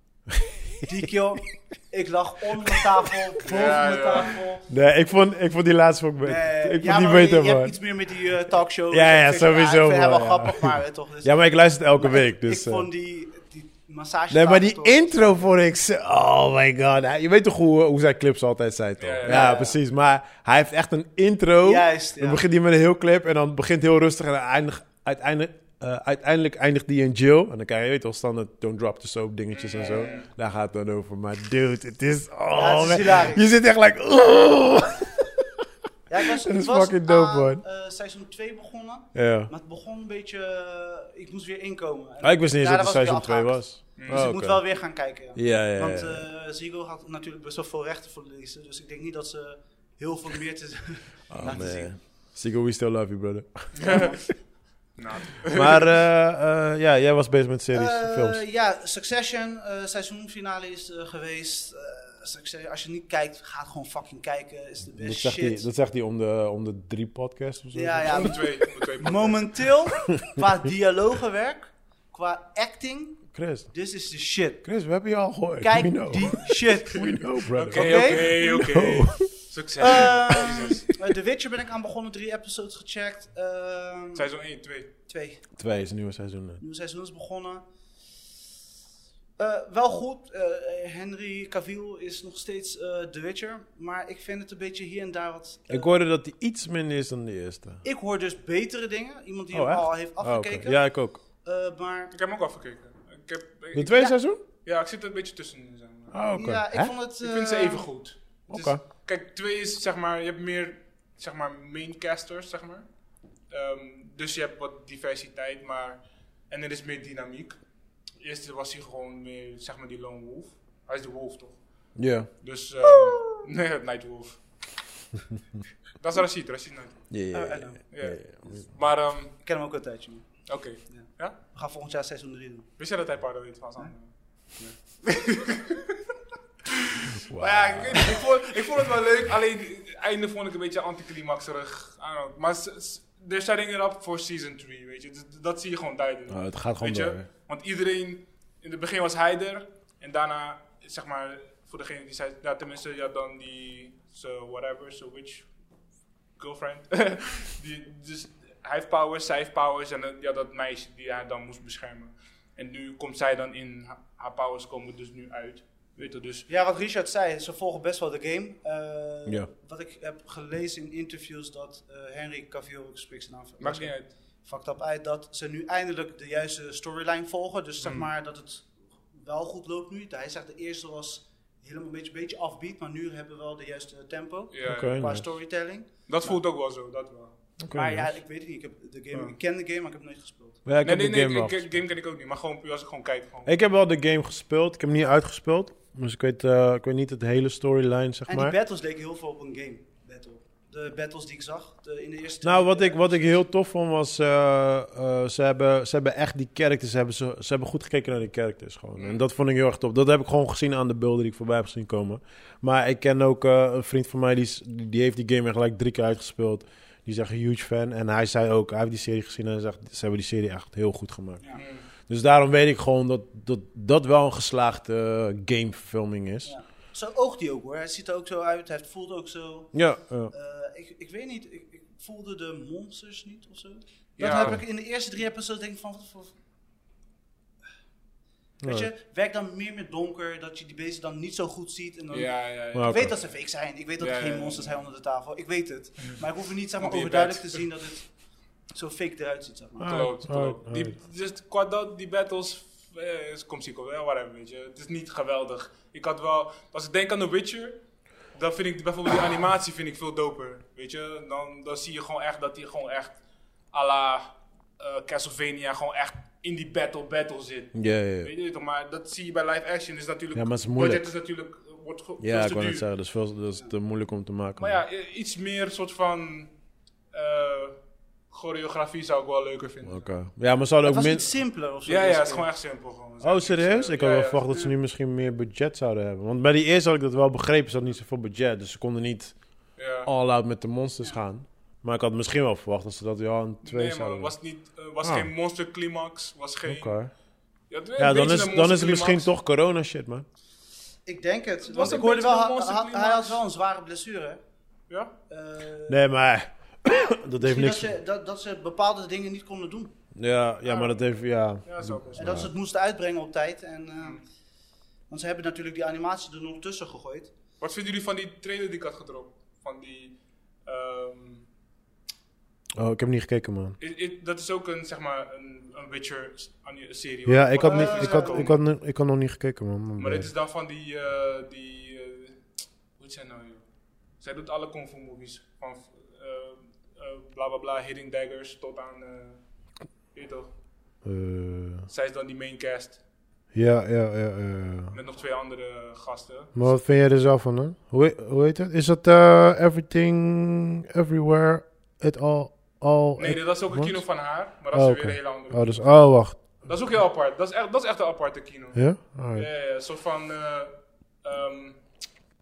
Die keer, ik lag onder de tafel, boven Ja, de ja. tafel. Nee, ik vond, ik vond die laatste ook beter. Nee, ik vond ja, die maar beter, je, je man. hebt iets meer met die eh, talkshow. Ja, ja, Ik vind- sowieso, Ik vind hem wel man, ja. grappig, maar eh, toch. Dus, Ja, maar ik luister het elke Maar week. ik, dus, ik eh. vond die, die massage. Nee, maar die toch- intro vond ik zo... Oh my god. Hij- Je weet toch hoe, hoe zijn clips altijd zijn, toch? Ja, Ja, ja, ja. precies. Maar hij heeft echt een intro. Juist, ja. Dan begint hij met een heel clip en dan begint heel rustig... en dan eindig- uiteindelijk, eh, uiteindelijk eindigt die in Jill. En dan krijg je, je weet toch, standaard don't drop the soap dingetjes en zo. Daar gaat het dan over. Maar dude, het is... Oh, Ja, het is man. hilarisch. je zit echt like... Oh. Ja, ik was, Dat ik is was fucking dope, aan, man. eh, seizoen 2 begonnen. Ja. Maar het begon een beetje. eh, ik moest weer inkomen. En Ah, ik wist niet eens daar dat het was ik seizoen weer 2 afgehaakt. was. Oh, Dus ik moet wel weer gaan kijken. Ja. Ja, ja, ja. Want eh Ziegel had natuurlijk best wel veel rechten verliezen. Dus ik denk niet dat ze heel veel meer te Oh, Oh, laten zien. man. Sigo, we still love you, brother. Nou, Maar eh, eh, ja, jij was bezig met series, Eh, films. Ja, Succession, eh seizoenfinale is eh, geweest. Eh, Succession, als je niet kijkt, ga het gewoon fucking kijken. Is de beste Dat zegt, shit. hij, dat zegt hij om de, om de drie podcasts of zo. Ja, ja. Om de twee. om de twee Momenteel, qua dialogenwerk, qua acting, Chris, this is the shit. Chris, we hebben je al gehoord. We Kijk know. die shit. We know, brother. Oké, Oké? oké, oké. Succes. Ah. Ehm, Jezus. eh, The Witcher ben ik aan begonnen, drie episodes gecheckt. Ehm, Seizoen 1, 2. twee Twee is een nieuwe seizoen. hè. nieuwe seizoen is begonnen. Eh, wel goed, eh, Henry Cavill is nog steeds eh, The Witcher, maar ik vind het een beetje hier en daar wat... eh, Ik hoorde dat die iets minder is dan de eerste. ik hoor dus betere dingen, iemand die Oh, hem echt? al heeft Oh, oké. afgekeken. Ja, ik ook. Eh, maar Ik heb hem ook afgekeken. Ik heb, De ik, tweede Ja. seizoen? ja, ik zit er een beetje tussenin. Zeg maar. Oh, oké. ja, ik Hè? vond het... Ik vind ze eh, even goed. Het is- Oké. kijk, 2 is zeg maar, je hebt meer zeg maar maincasters, zeg maar. Ehm, dus je hebt wat diversiteit, maar. En er is meer dynamiek. Eerst was hij gewoon meer, zeg maar, die lone wolf. Hij is de wolf toch? Ja. Dus. ehm, nee, Night Wolf. Dat is Rashid, Rashid Night Wolf. Ja, ja, ja, eh, ja. ja. Ja, ja. Maar, ehm, Ik ken hem ook een tijdje. man. oké. Ja? We gaan volgend jaar seizoen 3 doen. Wist jij dat hij paarden weet van zijn? Wauw. Maar ja, ik, weet niet, ik, vond, ik vond het wel leuk, alleen het einde vond ik een beetje anticlimaxerig. I don't know. Maar s- s- they're setting it up for season 3, weet je. Dat, dat zie je gewoon duidelijk. Oh, het gaat gewoon weet je? eh, door, hè? Want iedereen, in het begin was hij er. En daarna, zeg maar, voor degene die zei, ja, tenminste, ja, dan die, so whatever, so which girlfriend. die, dus hij heeft powers, zij heeft powers en dan- ja, dat meisje die hij dan moest beschermen. En nu komt zij dan in, ha- haar powers komen dus nu uit. Weet je, dus Ja, wat Richard zei, ze volgen best wel de game. Eh, Ja. Wat ik heb gelezen in interviews dat eh, Henry Cavill, ik spreek zijn naam maakt niet uit. fucked up uit, dat ze nu eindelijk de juiste storyline volgen. Dus zeg Mm. maar dat het wel goed loopt nu. Hij zegt de eerste was helemaal een beetje, beetje afbeat, maar nu hebben we wel de juiste tempo Ja, Oké, qua nice. storytelling. Dat voelt ook wel zo, dat wel. Oké, maar ja, nice. ik weet het niet. Ik, heb de game, ik ken de game, maar ik heb het nooit gespeeld. Ja, ik heb nee, nee, de nee, game wel ik- ik- game ken ik ook niet, maar gewoon puur als ik gewoon kijk. Gewoon. Ik heb wel de game gespeeld. Ik heb hem niet uitgespeeld. Dus ik weet, eh, ik weet niet het hele storyline, zeg En maar. die battles leken heel veel op een game battle. de battles die ik zag. De, in de eerste eh, Nou, wat ik, wat ik heel tof vond was, eh, eh, ze, hebben, ze hebben echt die characters, ze hebben, ze, ze hebben goed gekeken naar die characters gewoon. En dat vond ik heel erg tof. Dat heb ik gewoon gezien aan de beelden die ik voorbij heb gezien komen. Maar ik ken ook eh, een vriend van mij, die, is- die die heeft die game echt gelijk drie keer uitgespeeld. Die is echt een huge fan. En hij zei ook, hij heeft die serie gezien en hij zegt, ze hebben die serie echt heel goed gemaakt. Ja. Dus daarom weet ik gewoon dat dat, dat wel een geslaagde eh, gameverfilming is. Ja. Zo oogt hij ook hoor. Hij ziet er ook zo uit. Hij voelt ook zo. Ja, ja. Eh, ik, ik weet niet, ik, ik voelde de monsters niet of zo. Dat Ja. heb ik in de eerste drie episodes denk ik van. wat voor- Weet Nee. je, werk dan meer met donker, dat je die beesten dan niet zo goed ziet. En dan... Ja, ja, ja. Maar- Ik weet dat ze fake zijn, ik weet dat Ja, er geen ja, ja. monsters zijn onder de tafel, ik weet het. Maar ik hoef er niet zeg maar, Want je overduidelijk te bent- zien dat het zo fake eruit ziet. Zeg maar. Ah, Klopt, klopt. ah, Die, dus qua dat, die battles, eh, is- komt ziek op, eh, whatever, weet je. Het is niet geweldig. Ik had wel, als ik denk aan The Witcher, dan vind ik bijvoorbeeld die animatie vind ik veel doper, weet je. Dan, dan zie je gewoon echt dat die gewoon echt à la eh, Castlevania gewoon echt in die battle battle zit. Ja, ja, ja. Weet je toch, maar dat zie je bij live action is natuurlijk... Ja, maar het is moeilijk. Budget is natuurlijk, eh, wordt ge- veel Ja, te ik wou net duur. zeggen, dat is, veel, dat is te moeilijk om te maken. Maar ja, i- iets meer soort van eh, choreografie zou ik wel leuker vinden. Oké. Ja, maar ze hadden Het ook was min... iets simpeler of zo. Dus Ja, ja, deze het is keer. gewoon echt eh, simpel. Gewoon. Oh, serieus? Ik had wel verwacht verwacht dat ze nu misschien meer budget zouden hebben. Want bij die eerste had ik dat wel begrepen, ze hadden niet zoveel budget. Dus ze konden niet Ja. all out met de monsters gaan. Maar ik had misschien wel verwacht dat ze dat ja aan twee Nee, man, zouden was, niet, eh, was Ah. geen monster climax, was geen... doen. Oké. Ja, het- Ja, een dan beetje is, dan een is monster het misschien climax. toch corona shit, man. Ik denk het, was want ik een hoorde beetje wel, een ha- monster ha- hij climax. had wel een zware blessure. Ja? Eh, Nee, maar dat heeft misschien dat, niks... ze, dat, dat ze bepaalde dingen niet konden doen. Ja, ja, maar dat heeft... Ja. Hmm. Ja, dat is ook wel zo. En dat ze het moesten uitbrengen op tijd. En, eh, want ze hebben natuurlijk die animatie er nog tussen gegooid. Oh, Wat vinden jullie van die trailer die ik had gedropt? Van die... ehm, Oh, ik heb niet gekeken, man. i- i- dat is ook een, zeg maar, een, een Witcher-serie. Ja, ik had, Eh, niet, ik, had, ik, had, nu- ik had nog niet gekeken, man. Maar dit is dan van die... eh, die eh, hoe heet zij nou, joh? Zij doet alle kung fu movies. Van eh, eh, bla bla bla, Hitting Daggers tot aan... eh weet je toch? Eh, Zij is dan die main cast. ja, ja, ja, ja. ja. Met nog twee andere gasten. Maar wat vind jij er zelf van, hè? Hoe, he- hoe heet het? Is dat eh, Everything, Everywhere, It All, All... Nee, dat was ook een Wat? kino van haar, maar dat Oh, is weer oké. een hele andere. Oh, dus, oh, wacht. Dat is ook heel apart. Dat is echt, dat is echt een aparte kino. Ja, Ja? Alright. ja, ja, Een soort van, eh ehm